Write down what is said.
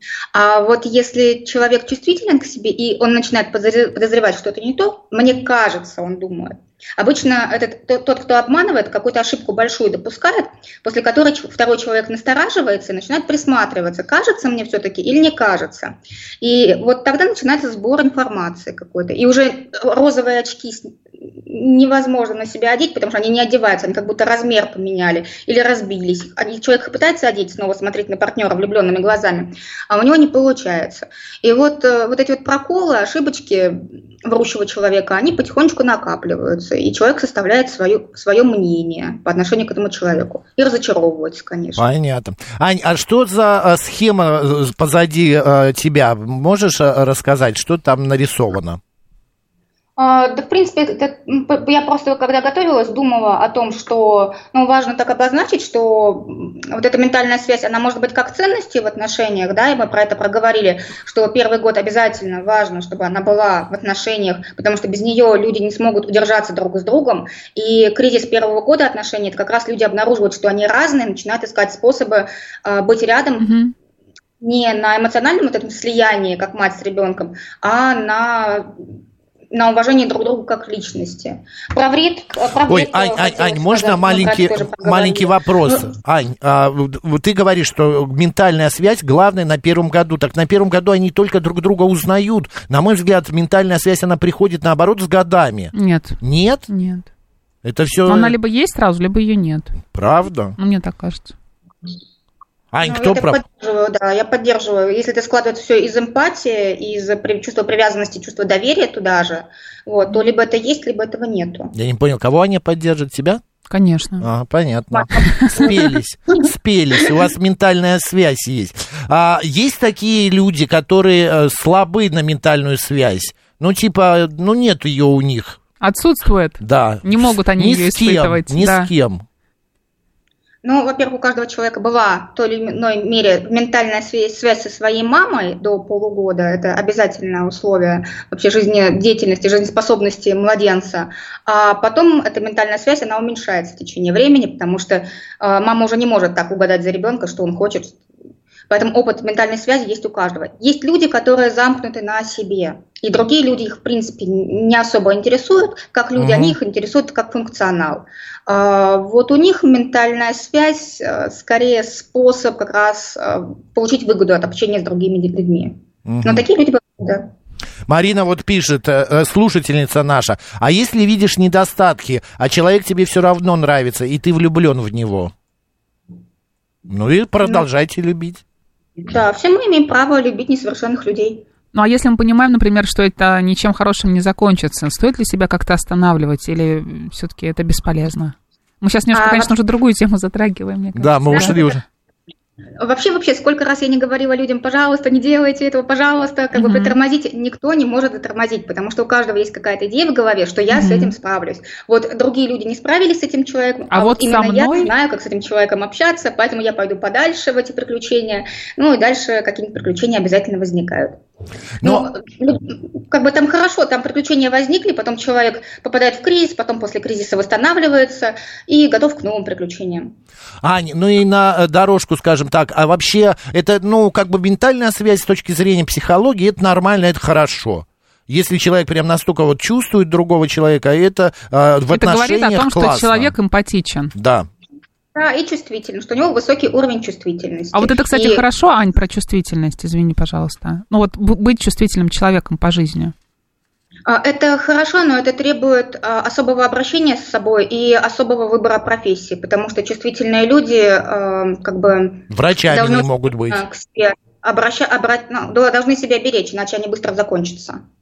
А вот если человек чувствителен к себе, и он начинает подозр- подозревать что-то не то, мне кажется, он думает. Обычно этот, то- тот, кто обманывает, какую-то ошибку большую допускает, после которой ч- второй человек настораживается и начинает присматриваться, кажется мне все-таки или не кажется. И вот тогда начинается сбор информации какой-то. И уже розовые очки с- невозможно на себя одеть, потому что они не одеваются, они как будто размер поменяли или разбились. Они, человек их пытается одеть, снова смотреть на партнера влюбленными глазами, а у него не получается. И вот, э, вот эти вот проколы, ошибочки врущего человека, они потихонечку накапливаются, и человек составляет свое, свое мнение по отношению к этому человеку. И разочаровывается, конечно. Понятно. Ань, а что за э, схема э, позади э, тебя? Можешь э, рассказать, что там нарисовано? А, Да, в принципе, это, м, п- я просто, когда готовилась, думала о том, что, ну, важно так обозначить, что м, вот эта ментальная связь, она может быть как ценностью в отношениях, да, и мы про это проговорили, что первый год обязательно важно, чтобы она была в отношениях, потому что без нее люди не смогут удержаться друг с другом, и кризис первого года отношений, это как раз люди обнаруживают, что они разные, начинают искать способы а, быть рядом, Мгм. не на эмоциональном вот этом слиянии, как мать с ребенком, а на на уважение друг к другу как личности. Про вред, э, про Ой, вред, э, Ань, Ань, хотелось Ань, можно сказать, мы про это маленький, тоже поговорили. маленький вопрос? Ну. Ань, а, вот- вот ты говоришь, что ментальная связь главная на первом году. Так на первом году они только друг друга узнают. На мой взгляд, ментальная связь, она приходит, наоборот, с годами. Нет, Нет? нет. Это все... Она либо есть сразу, либо ее нет. Правда? Ну, Мне так кажется. Ань, Ну, кто я так прав? поддерживаю, да, я поддерживаю. Если это складывается все из эмпатии, из при- чувства привязанности, чувства доверия туда же, вот, то либо это есть, либо этого нету. Я не понял, кого они поддержат? Тебя? Конечно. А, понятно. Спелись, спелись. У вас ментальная связь есть. А есть такие люди, которые э, слабы на ментальную связь? Ну, типа, ну, нет ее у них. Отсутствует. Да. Не могут они ни её с кем, испытывать, Ни да. с кем. Ну, во-первых, у каждого человека была в той или иной мере ментальная связь, связь со своей мамой до полугода. Это обязательное условие вообще жизнедеятельности, жизнеспособности младенца. А потом эта ментальная связь, она уменьшается в течение времени, потому что э, мама уже не может так угадать за ребенка, что он хочет. Поэтому опыт ментальной связи есть у каждого. Есть люди, которые замкнуты на себе. И другие люди их, в принципе, не особо интересуют, как люди, Мгм. они их интересуют как функционал. А, Вот у них ментальная связь э, скорее способ как раз э, получить выгоду от общения с другими людьми. Мгм. Но такие люди бывают, Ну, да. Марина вот пишет, э, э, слушательница наша, а если видишь недостатки, а человек тебе все равно нравится, и ты влюблен в него? Ну и продолжайте любить. Да, все мы имеем право любить несовершенных людей. Ну а если мы понимаем, например, что это ничем хорошим не закончится, стоит ли себя как-то останавливать или все-таки это бесполезно? Мы сейчас немножко, А, конечно, уже другую тему затрагиваем. мне кажется. Да, мы ушли уже. Вообще, вообще, сколько раз я не говорила людям, пожалуйста, не делайте этого, пожалуйста, как бы Мгм. притормозите. Никто не может затормозить, потому что у каждого есть какая-то идея в голове, что я с Мгм. этим справлюсь. Вот другие люди не справились с этим человеком, А вот со именно мной- я знаю, как с этим человеком общаться, поэтому я пойду подальше в эти приключения. Ну и дальше какие-нибудь приключения обязательно возникают. Но- Ну, лю- как бы там хорошо, там приключения возникли, потом человек попадает в кризис, потом после кризиса восстанавливается и готов к новым приключениям. Ань, ну и на э, дорожку, скажем так, а вообще это, ну, как бы ментальная связь с точки зрения психологии, это нормально, это хорошо. Если человек прям настолько вот чувствует другого человека, это э, в это говорит отношениях о том, классно. что человек эмпатичен. Да. Да, и чувствительность, что у него высокий уровень чувствительности. А вот это, кстати, И- хорошо, Ань, про чувствительность, извини, пожалуйста. Ну вот б- быть чувствительным человеком по жизни. А, Это хорошо, но это требует а, особого обращения с собой и особого выбора профессии, потому что чувствительные люди а, как бы Врачами Должно- не могут быть. а, к себе обраща- обра- ну, да, должны себя беречь, иначе они быстро закончатся.